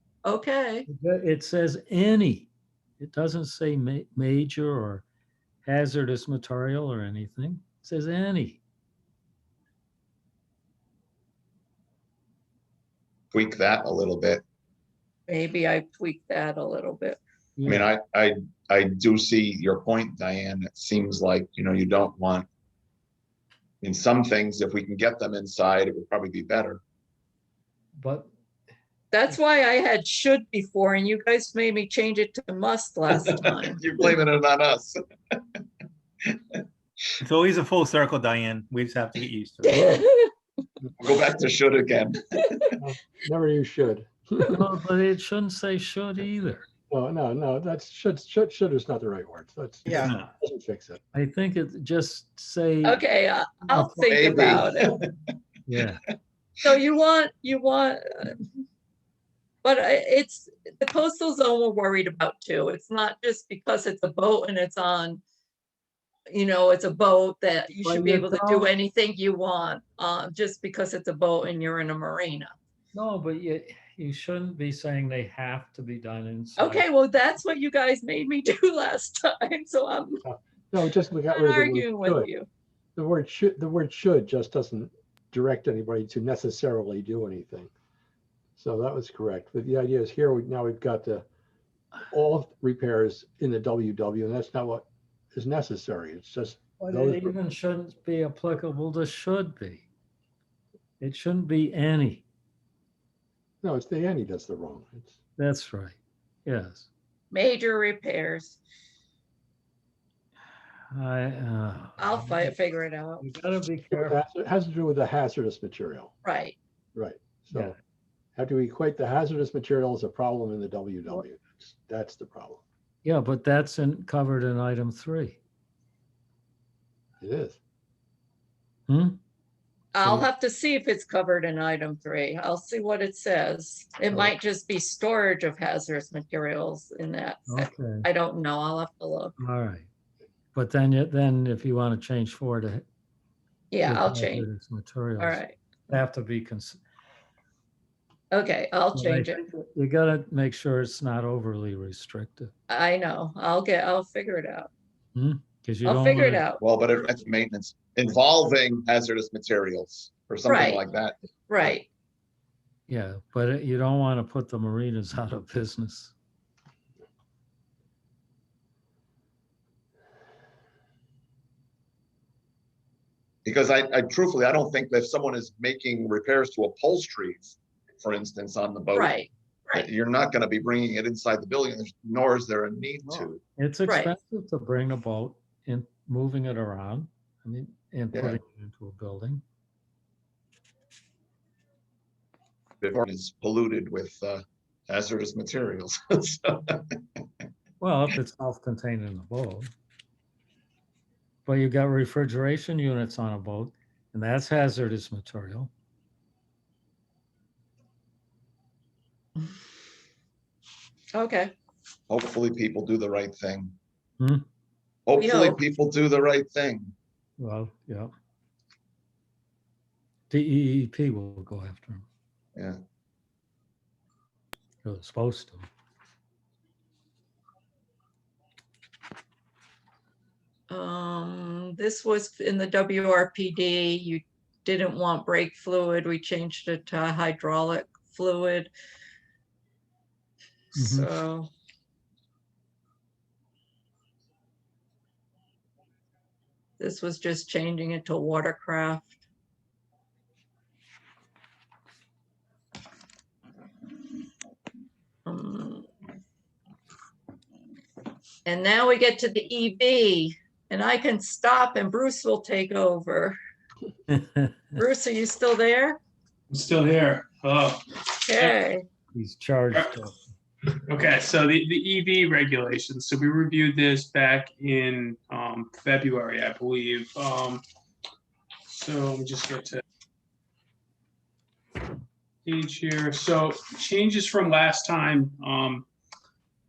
Okay, It says any. It doesn't say ma- major or hazardous material or anything. It says any. tweak that a little bit. maybe I tweaked that a little bit. I mean, I, I, I do see your point, Diane. It seems like, you know, you don't want. In some things, if we can get them inside, it would probably be better. But That's why I had should before and you guys made me change it to must last time. You're blaming it on us. It's always a full circle, Diane. We just have to get used to it. Go back to should again. Never use should. no, but it shouldn't say should either. No, no, no, that's, should, should, should is not the right word. That's, Yeah. No. doesn't fix it. I think it just say. Okay, I- I'll Maybe. think about it. Yeah, So you want, you want, uh, but I- it's, the coastal zone we're worried about too. It's not just because it's a boat and it's on, you know, it's a boat that you Well, should be you're able to do down- anything you want, uh, just because it's a boat and you're in a marina. no, but you, you shouldn't be saying they have to be done inside. Okay, well, that's what you guys made me do last time, so I'm No, just we got not rid of the arguing word with should. you. The word should, the word should just doesn't direct anybody to necessarily do anything. So that was correct. But the idea is here, we- now we've got the, all repairs in the WW, and that's not what is necessary. It's just, But Those it were- even shouldn't be applicable to should be. It shouldn't be any. no, it's the Annie that's the wrong. It's, That's right. Yes. Major repairs. I, uh. I'll fi- figure it out. You gotta be careful. it has to do with the hazardous material, Right. right? Yeah. So how do we equate the hazardous material as a problem in the WW? That's- That's the problem. Yeah, but that's in, covered in item three. It is. Hmm? I'll So- have to see if it's covered in item three. I'll see what it says. It Oh. might just be storage of hazardous materials in that. Oh. sec- Okay, I don't know. I'll have to look. all right. But then, you- then if you want to change four to. h- Yeah, to I'll change. hazardous Materials. All right. Have to be, cons- Okay, I'll Well, I change it. you gotta make sure it's not overly restrictive, I know. I'll get, I'll figure it out. because you don't. I'll figure it wanna- out. Well, but if it's maintenance involving hazardous materials or something Right. like that. Right. Yeah, but it- you don't want to put the marinas out of business. Because I, I truthfully, I don't think that if someone is making repairs to upholstery, for instance, on the boat. Right. right. You're not gonna be bringing it inside the building, there's- nor is there a need to. It's Right. expensive to bring a boat and moving it around, I mean, and Yeah. putting it into a building. It is polluted with uh, hazardous materials. So, Well, if it's self-contained in the boat. But you got refrigeration units on a boat, and that's hazardous material. Okay. Hopefully, people do the right thing. Hmm. Hopefully, Yeah. people do the right thing. Well, yeah. DEEP will go after them. Yeah. They're supposed to. Um, this was in the WRPD. You didn't want brake fluid. We changed it to hydraulic fluid. Mhm. So. This was just changing it to watercraft. Um, And now we get to the E EV and I can stop and Bruce will take over. Bruce, are you still there? I'm still here. Oh, Okay. He's charged up. okay. So the, the EV regulations. So we reviewed this back in um, February, I believe. Um, so let me just get to page here. So changes from last time um,